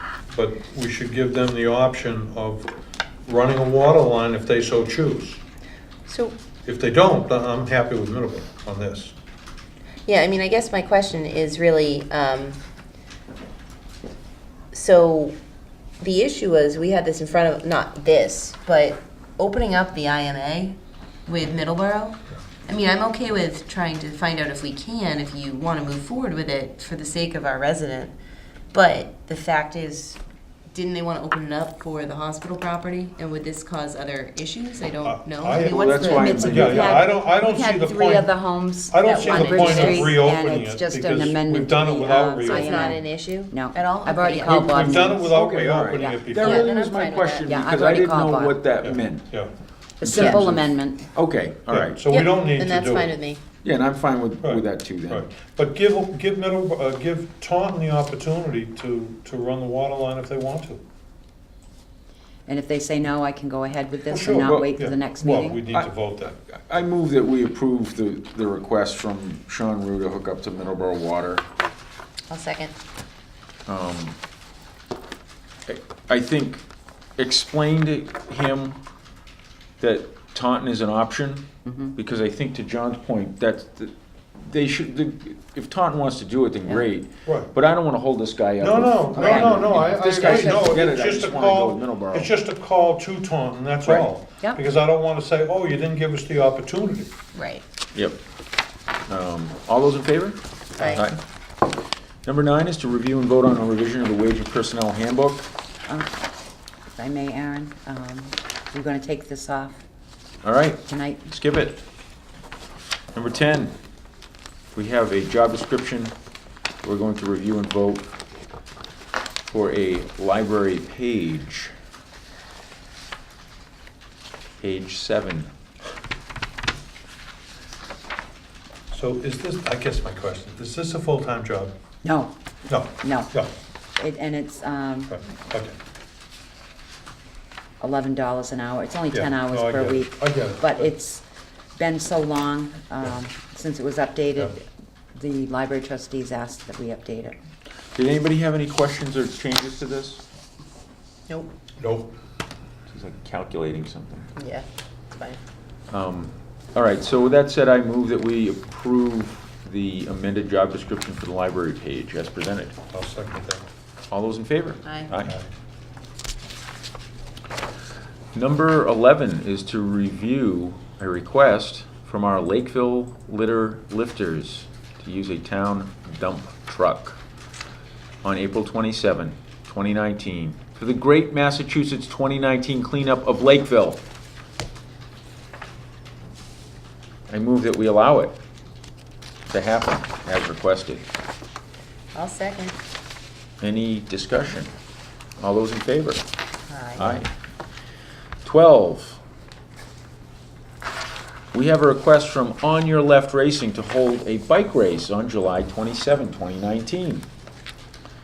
but we should give them the option of running a water line if they so choose. So, If they don't, then I'm happy with Middleborough on this. yeah, I mean, I guess my question is really, um, so the issue was, we had this in front of, not this, but opening up the IMA with Middleborough. I mean, I'm okay with trying to find out if we can, if you want to move forward with it for the sake of our resident. But the fact is, didn't they want to open it up for the hospital property? And would this cause other issues? I don't know. I- I mean, well, what's that's the- why- It's- Yeah, we've yeah, had- I don't- I don't see the We've had three point- other homes I that don't see want the Bridge point Street, of and reopening it's it just because an we've amendment to done it the, without uh, So it's not reopening. IMA. an issue? No, At all? I've already Okay. called Bob. We've done it Means. without Okay, all right. reopening it That before. Yeah, really and was I'm my fine with question, that. Yeah, I've because I already didn't know called Bob. what that meant. Yeah, A simple Yeah. amendment. Okay, all yeah, right. so we Yep, don't need to do it. And that's fine with me. Yeah, and I'm fine with, Right, with that too then. right. But give, give Middle, uh, give Taunton the opportunity to, to run the water line if they want to. And if they say no, I can go ahead with this Oh, Sure, and not well, wait for Yeah. the next Well, we meeting? need to vote that. I move that we approve the, the request from Sean Rue to hook up to Middleborough Water. I'll second. Um, I- I think, explain to him that Taunton is an option, Mm-hmm. because I think to John's point, that's, the- they should, the- if Taunton wants to do it, then great. Right. But I don't wanna hold this guy up. No, no, no, no, no, I, I, If I This guy agree. says no, forget it, it's I just a just wanna go call, to Middleborough. it's just a call to Taunton, that's Right. all. Yep. Because I don't wanna say, oh, you didn't give us the opportunity. Right. Yep. Um, All those in favor? Aye. Number nine is to review and vote on a revision of the wage and personnel handbook. Um, If I may, Aaron, um, we're going to take this off All right, tonight. skip it. Number 10, we have a job description. We're going to review and vote for a library page. Page seven. So is this, I guess my question, is this a full-time job? No, No, no. no, It- And it's um, right, okay. $11 an hour. It's only 10 Yeah, hours no, I per get it, week. I get it. But it's been so long um, since it was updated, Yeah. the library trustees asked that we update it. Did anybody have any questions or changes to this? Nope. Nope. She's like calculating something. Yeah, it's fine. Um, All right, so with that said, I move that we approve the amended job description for the library page as presented. I'll second that. All those in favor? Aye. Aye. Number 11 is to review a request from our Lakeville litter lifters to use a town dump truck on April 27, 2019, for the Great Massachusetts 2019 cleanup of Lakeville. I move that we allow it to happen as requested. I'll second. Any discussion? All those in favor? Aye. Aye. Twelve. We have a request from On Your Left Racing to hold a bike race on July 27, 2019.